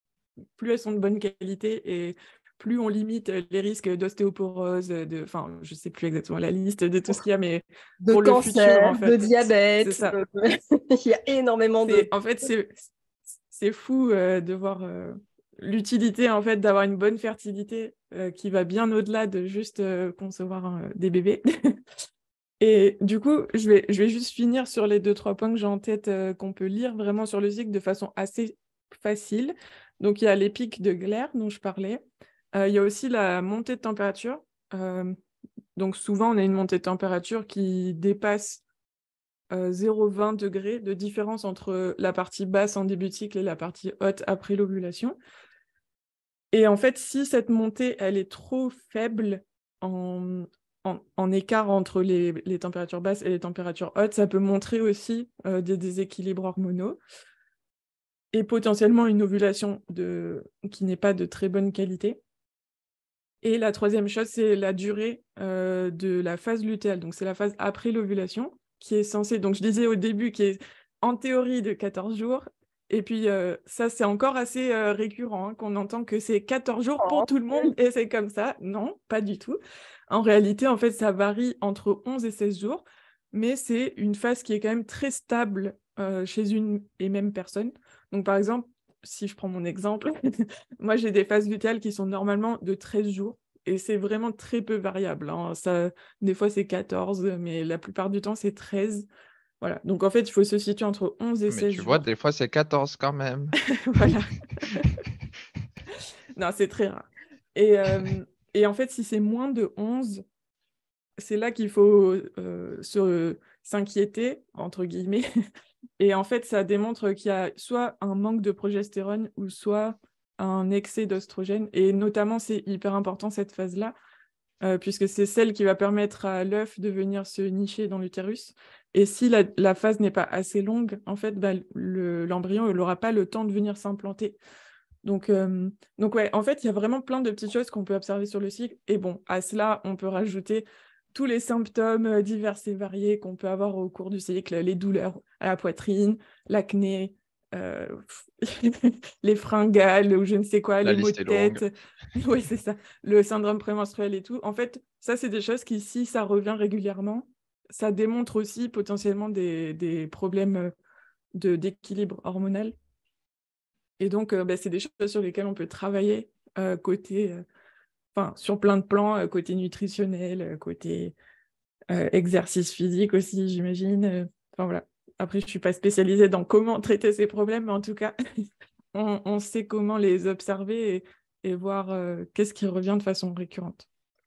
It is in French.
plus elles sont de bonne qualité et plus on limite les risques d'ostéoporose, de, enfin, je sais plus exactement la liste de tout ce qu'il y a, mais de pour cancer, le futur, en fait, de diabète, il y a énormément de. En fait, c'est fou euh, de voir euh, l'utilité en fait d'avoir une bonne fertilité euh, qui va bien au-delà de juste concevoir des bébés. Et du coup, je vais, je vais juste finir sur les deux, trois points que j'ai en tête qu'on peut lire vraiment sur le cycle de façon assez facile. Donc, il y a les pics de glaire dont je parlais. Il y a aussi la montée de température. donc, souvent, on a une montée de température qui dépasse 0,20 degrés de différence entre la partie basse en début de cycle et la partie haute après l'ovulation. Et en fait, si cette montée, elle est trop faible en, écart entre les, températures basses et les températures hautes, ça peut montrer aussi des déséquilibres hormonaux et potentiellement une ovulation qui n'est pas de très bonne qualité. Et la troisième chose, c'est la durée de la phase lutéale. Donc, c'est la phase après l'ovulation qui est censé, donc je disais au début, qui est en théorie de 14 jours. Et puis euh, ça, c'est encore assez euh, récurrent, hein, qu'on entend que c'est 14 jours pour tout le monde et c'est comme ça. Non, pas du tout. En réalité, en fait, ça varie entre 11 et 16 jours, mais c'est une phase qui est quand même très stable euh, chez une et même personne. Donc par exemple, si je prends mon exemple, moi j'ai des phases lutéales qui sont normalement de 13 jours et c'est vraiment très peu variable. Hein. Ça, des fois, c'est 14, mais la plupart du temps, c'est 13. Voilà. Donc, en fait, il faut se situer entre 11 et mais 16 tu vois, des fois, c'est 14 quand même. voilà. non, c'est très rare. Et, euh, et, en fait, si c'est moins de 11, c'est là qu'il faut euh, se, s'inquiéter, entre guillemets. Et en fait, ça démontre qu'il y a soit un manque de progestérone ou soit un excès d'oestrogène. Et notamment, c'est hyper important cette phase-là, euh, puisque c'est celle qui va permettre à l'œuf de venir se nicher dans l'utérus. Et si la, phase n'est pas assez longue, en fait, bah, l'embryon n'aura pas le temps de venir s'implanter. Donc, euh, donc ouais, en fait, il y a vraiment plein de petites choses qu'on peut observer sur le cycle. Et bon, à cela, on peut rajouter tous les symptômes euh, divers et variés qu'on peut avoir au cours du cycle, les douleurs à la poitrine, l'acné, euh, les fringales ou je ne sais quoi, les maux de tête. oui, c'est ça. Le syndrome prémenstruel et tout. En fait, ça, c'est des choses qui, si ça revient régulièrement, ça démontre aussi potentiellement des, problèmes euh, de, d'équilibre hormonal. Et donc, euh, bah, c'est des choses sur lesquelles on peut travailler côté, enfin, sur plein de plans, côté nutritionnel, côté exercice physique aussi, j'imagine. Enfin, après, je ne suis pas spécialisée dans comment traiter ces problèmes, mais en tout cas, on, sait comment les observer et, voir euh, qu'est-ce qui revient de façon récurrente.